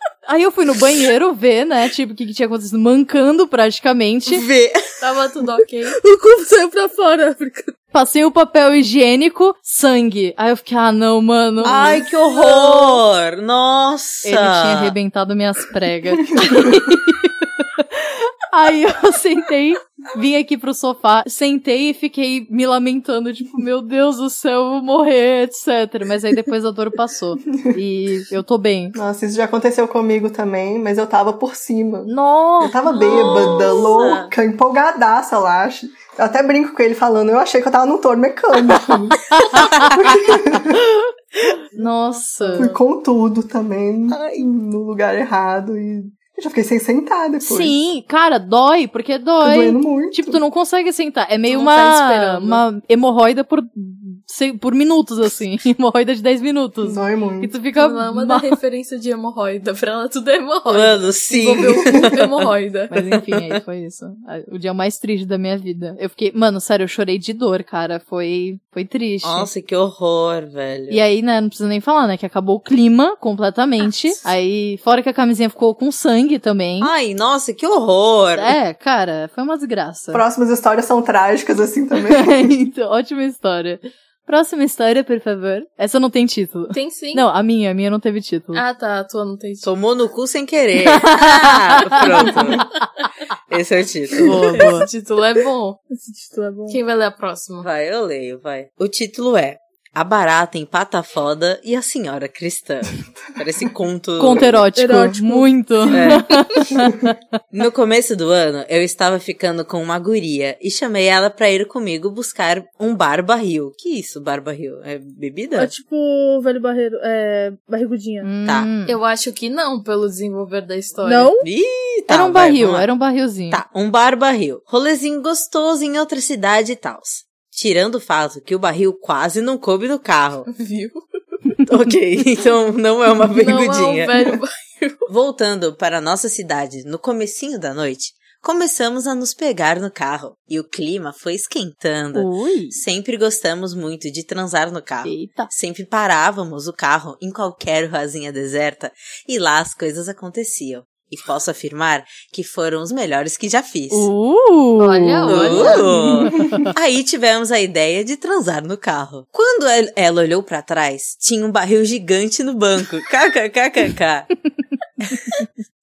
Aí eu fui no banheiro ver, né, tipo, o que, que tinha acontecido, mancando praticamente. Vê. Tava tudo ok. O cu saiu pra fora. porque- Passei o papel higiênico, sangue. Aí eu fiquei, ah não, mano. Ai, que horror! Nossa! Ele tinha arrebentado minhas pregas. Aí eu sentei, vim aqui pro sofá, sentei e fiquei me lamentando, tipo, meu Deus do céu, eu vou morrer, etc. Mas aí depois a dor passou. E eu tô bem. Nossa, isso já aconteceu comigo também, mas eu tava por cima. Eu Nossa! tava bêbada, Nossa! louca, empolgadaça lá. acho. Eu até brinco com ele falando, eu achei que eu tava num touro mecânico. Fui Nossa! com tudo também, no lugar errado. E eu já fiquei sem sentar depois. Sim, cara, dói, porque Tô dói. doendo muito. Tipo, tu não consegue sentar. É meio não uma, tá esperando. uma hemorroida por, sei- por minutos, assim. hemorroida de 10 minutos. Dói E muito. tu fica Mama da referência de hemorroida. Pra ela tudo é hemorroida. Mano, sim. Envolveu tudo hemorroida. Mas enfim, aí foi isso. Ah, O dia mais triste da minha vida. Eu fiquei, mano, sério, eu chorei de dor, cara. Foi, foi triste. Nossa, que horror, velho. E aí, né, não precisa nem falar, né, que acabou o clima completamente. Aí, fora que a camisinha ficou com sangue também. Ai, nossa, que horror! É, cara, foi uma desgraça. Próximas histórias são trágicas assim também. então, ótima história. Próxima história, por favor. Essa não tem título. Tem sim. Não, a minha, a minha não teve título. Ah, tá. A tua não tem isso. Tomou no cu sem querer. Ah, pronto. Esse é o título. Boa, boa. Esse título é bom. Esse título é bom. Quem vai ler a próxima? Vai, eu leio, vai. O título é A Barata em Pata Foda e a Senhora Cristã. Parece conto. Conto erótico. Erótico. Muito. É. No começo do ano, eu estava ficando com uma guria e chamei ela pra ir comigo buscar um bar barril. Que isso, bar barril? É É bebida? tipo o velho barreiro, é, barrigudinha. Tá. Hum. Eu acho que não, pelo desenvolver da história. Não? Ih, tá, Era um vai, barril, vamos lá. era um barrilzinho. Tá, um bar barril. Rolezinho gostoso em outra cidade e tal. Tirando o fato que o barril quase não coube no carro. Viu? ok, então não é uma Não é um bergudinha. velho... Voltando para nossa cidade no comecinho da noite, começamos a nos pegar no carro e o clima foi esquentando. Ui. Sempre gostamos muito de transar no carro. Eita. Sempre parávamos o carro em qualquer ruazinha deserta e lá as coisas aconteciam. E posso afirmar que foram os melhores que já fiz. Uh, Olha, olha. Uh! Aí tivemos a ideia de transar no carro. Quando el- ela olhou pra trás, tinha um barril gigante no banco. KKKKK.